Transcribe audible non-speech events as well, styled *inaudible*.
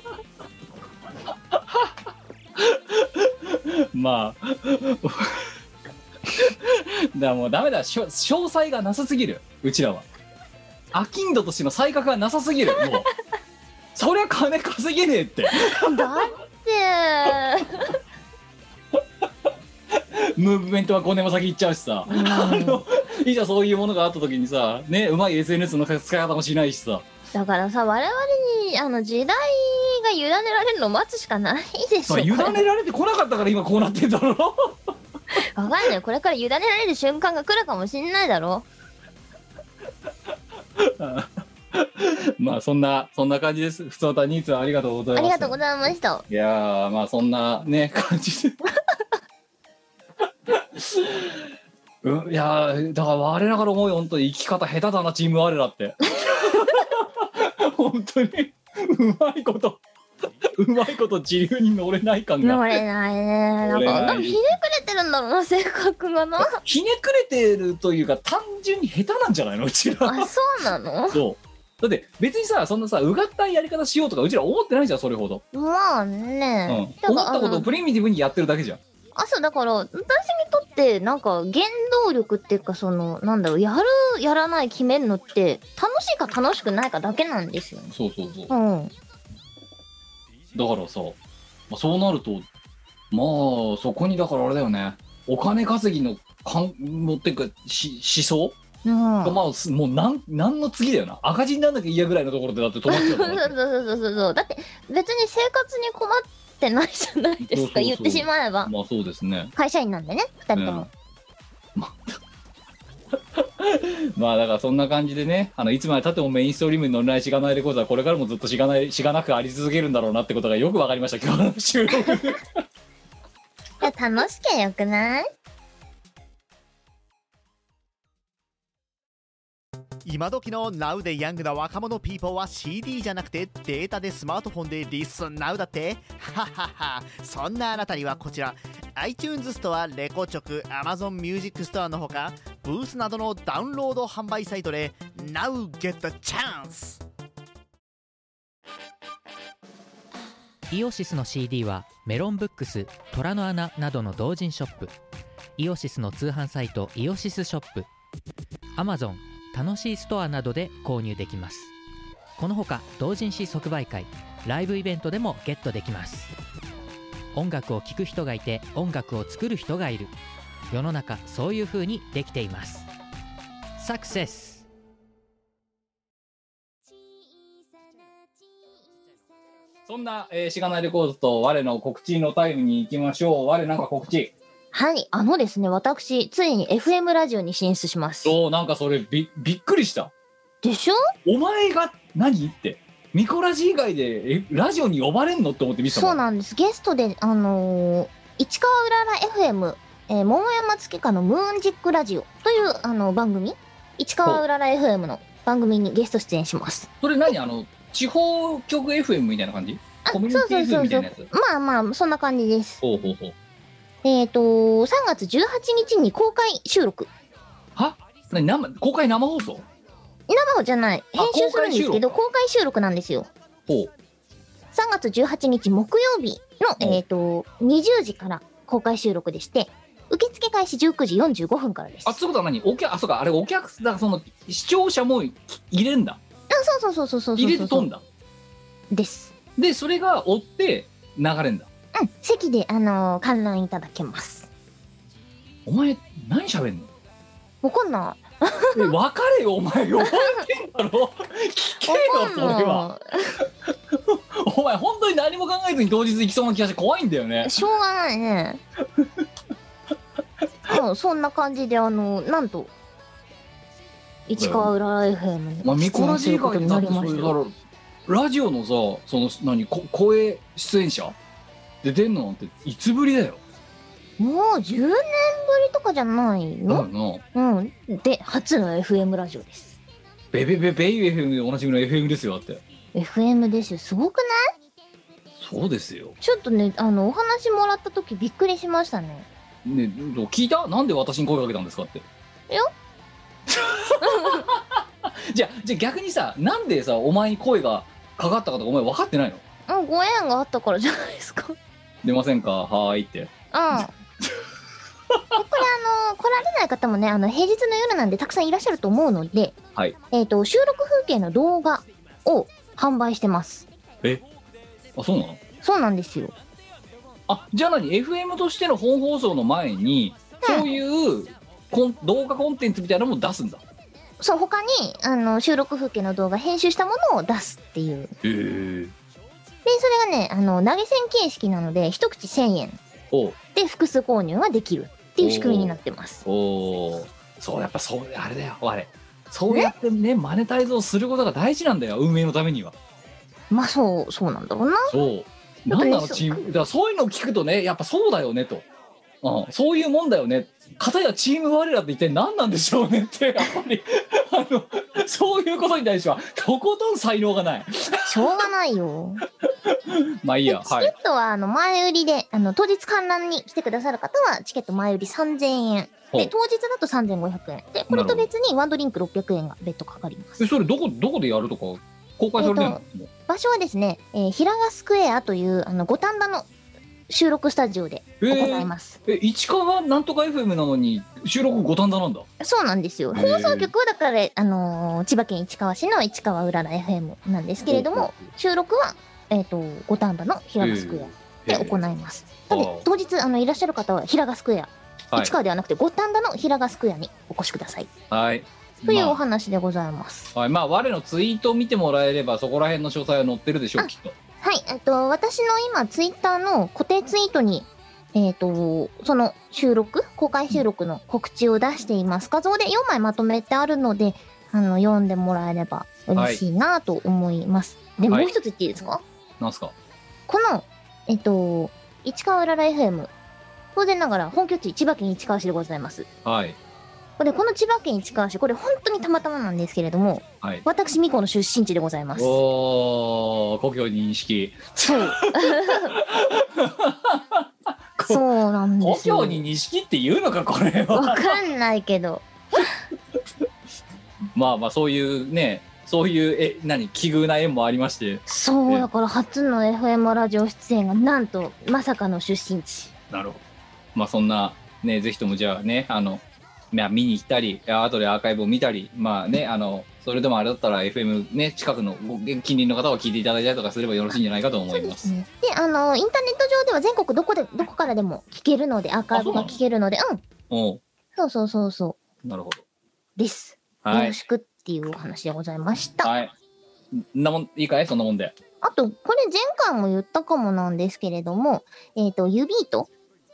まあ *laughs* だからもうダメだしょ詳細がなさすぎるうちらはアキンドとしての才覚がなさすぎるもうそりゃ金稼げねえってだってムーブメントは5年も先行っちゃうしさ、あのいざそういうものがあった時にさねうまい SNS の使い方もしないしさだからさ我々にあの時代が委ねられるのを待つしかないでしょそう委ねられてこなかったから今こうなってんだろわかんないこれから委ねられる瞬間が来るかもしんないだろまあそんなそんな感じです普通たニーツありがとうございあますりがとうございましたいやーまあそんなね *laughs* 感じでうんいやーだから我ながら思うよ本当に生き方下手だなチーム我らって *laughs* 本当にうまいことうまいこと自由に乗れない感乗がれないねなんか乗れないなんかひねくれてるんだろうな *laughs* 性格 *laughs* がなひねくれてるというか単純に下手なんじゃないのうちらあそうなのそうだって別にさそんなさうがったいやり方しようとかうちら思ってないじゃんそれほど、まあうね、ん、思ったことをプリミティブにやってるだけじゃんあそうだから私にとってなんか原動力っていうかそのなんだろうやるやらない決めるのって楽しいか楽しくないかだけなんですよねそうそうそううんだからさ、まあ、そうなるとまあそこにだからあれだよねお金稼ぎのかん持ってくし思想うんが、まあすもうなんなんの次だよな赤字になんなきゃ嫌ぐらいのところでだって止まっ *laughs* ちゃうそうかそうらそうそうそうそうだって別に生活に困ってないじゃないそですかうそうそう言ってしまえばまあそうですね、会社員なんでね2うん人とも、まあまあだからそんな感じでねあのいつまでたってもメインストリームに乗れないしがないレコードはこれからもずっとしがないしがなくあり続けるんだろうなってことがよくわかりました今日の収録いや楽しきゃよくない今時の Now でヤングな若者ピーポーは CD じゃなくてデータでスマートフォンでリスン Now だってはははそんなあなたにはこちら iTunes ストア、レコチョク、Amazon Music ストアのほかブースなどのダウンロード販売サイトで Now get the chance! イオシスの CD はメロンブックス虎の穴などの同人ショップイオシスの通販サイトイオシスショップ Amazon 楽しいストアなどで購入できますこのほか同人誌即売会ライブイベントでもゲットできます音楽を聴く人がいて音楽を作る人がいる世の中そういう風にできていますサクセス *laughs* そんな、えー、しがないレコードと我の告知のタイムに行きましょう。我なんか告知。はい、あのですね、私、ついに FM ラジオに進出します。おうなんかそれびびっくりした。でしょお前が何って。ミコラジ以外でえラジオに呼ばれんのって思って見てたもそうなんです。ゲストで、あのー市川うらら FM、えー桃山月花のムーンジックラジオという、あの、番組、市川うらら FM の番組にゲスト出演します。それ何あの地方局 FM みたいな感じあ、コミュニティそうそう FM そうみたいそうなやつまあまあ、そんな感じです。ほうほうほうえっ、と、3月18日に公開収録。は何生公開生放送生じゃない。編集するんですけど、公開収録なんですよ。ほう3月18日木曜日の、うんえっ、と、20時から公開収録でして、受付開始19時45分からです。あそういうことは何お客あそうかあれお客だからその視聴者もい入れんだあそうそうそうそうそうそうそう。入れて飛んだです。でそれが追って流れんだうん、席で、あのー観覧いただけます。お前何喋 *laughs* んのわかんない。え分かれよお前呼ばれてんだろ聞けわよかんそないれはお前本当に何も考えずに当日行きそうな気がして怖いんだよねしょうがな *laughs* いね。うん、そんな感じで、あのーなんと、市川浦 FM にまあ、ミ出コラ演すジ以るこ外とにになだってりまそれしだたかよ。らラジオのさその何こ声出演者で出んのなんていつぶりだよもう10年ぶりとかじゃないだかのらなうん。で、初の FM ラジオです。ベベベベイ FM でおなじみの FM ですよだって FM ですよ。すごくないそうですよ、ちょっとね、あの、お話もらった時びっくりしましたね。ね、どう聞いたなんで私に声かけたんですかってえよ *laughs* じゃあじゃあ逆にさなんでさお前に声がかかったかとかお前分かってないのうん、ご縁があったからじゃないですか。うん。こ出ませんかはーいってれあの、来られない方もね、あの、平日の夜なんでたくさんいらっしゃると思うので、はい。えっ、と、収録風景の動画を販売してます。あそうなのそうなんですよ。あじゃあ何 FM としての本放送の前にそういうコン動画コンテンツみたいなのも出すんだそう、他に、あの、収録風景の動画編集したものを出すっていう。へえで、それがね、あの、投げ銭形式なので、一口1000円おうで複数購入ができるっていう仕組みになってます。おうそうやっぱそうあれだよあれそうやってねマネタイズをすることが大事なんだよ運営のためにはまあ、そう、そうなんだろうな。そうやなっぱんりなのそうチームだからそういうのを聞くとねやっぱそうだよねと、うん、そういうもんだよね片やチーム我らって一体何なんでしょうねってやっぱり *laughs* あのそういうことに対してはとことん才能がないしょうがないよ。まあいいでやチはいケットはあの前売りで、あの当日観覧に来てくださる方はチケット前売り3000円。ほうで、当日だと3500円。で、これと別にワンドリンク600円が別途かかりますえ。それどこどこでやるとか公開されてんの、場所はですね、えー、平賀スクエアというあの五反田の収録スタジオでえ行います。え市川なんとか FM なのに収録五反田なんだそうなんですへよ。ー放送局はだから、あのー千葉県市川市の市川うらら FM なんですけれども、収録は、えっ、と、五反田の平賀スクエアで行います。へーなので、当日あのいらっしゃる方は平賀スクエアはい市川ではなくて五反田の平賀スクエアにお越しくださいはいというおま話でございます。あ、はいまあ我のツイートを見てもらえればそこら辺の詳細は載ってるでしょうあきっとはい、えっと私の今ツイッターの固定ツイートにえっ、とその収録公開収録の告知を出しています。画像で4枚まとめてあるのであの読んでもらえれば嬉しいなと思います。ではもいう一つ言っていいですか？なんすかこのえっ、と市川うらら FM 当然ながら本拠地千葉県市川市でございます。はいでこの千葉県市川市これ本当にたまたまなんですけれども、はい私巫女の出身地でございます。おー故郷認識 *laughs* そう。そうなんで故すよ。郷に錦って言うのかこれわはかんないけど。まあまあそういうねそういうえ何奇遇な縁もありましてそう、ねだから初の FM ラジオ出演がなんと、まさかの出身地。なるほどまあそんなねぜひともじゃあねあのまあ見に行ったりあ後でアーカイブを見たりまあねあのそれでもあれだったら FM ね近くのご近隣の方は聞いていただいたりとかすればよろしいんじゃないかと思そういでますすね。で、あの、インターネット上では全国どこで、どこからでも聞けるので、アーカイブが聞けるので、うん。おうそうそうそうそなるほどう。です。はよろいしくっていうお話でございました。はいんなもんいいかいそんなもんであと、これ前回も言ったかもなんですけれども、えっ、と、ユビート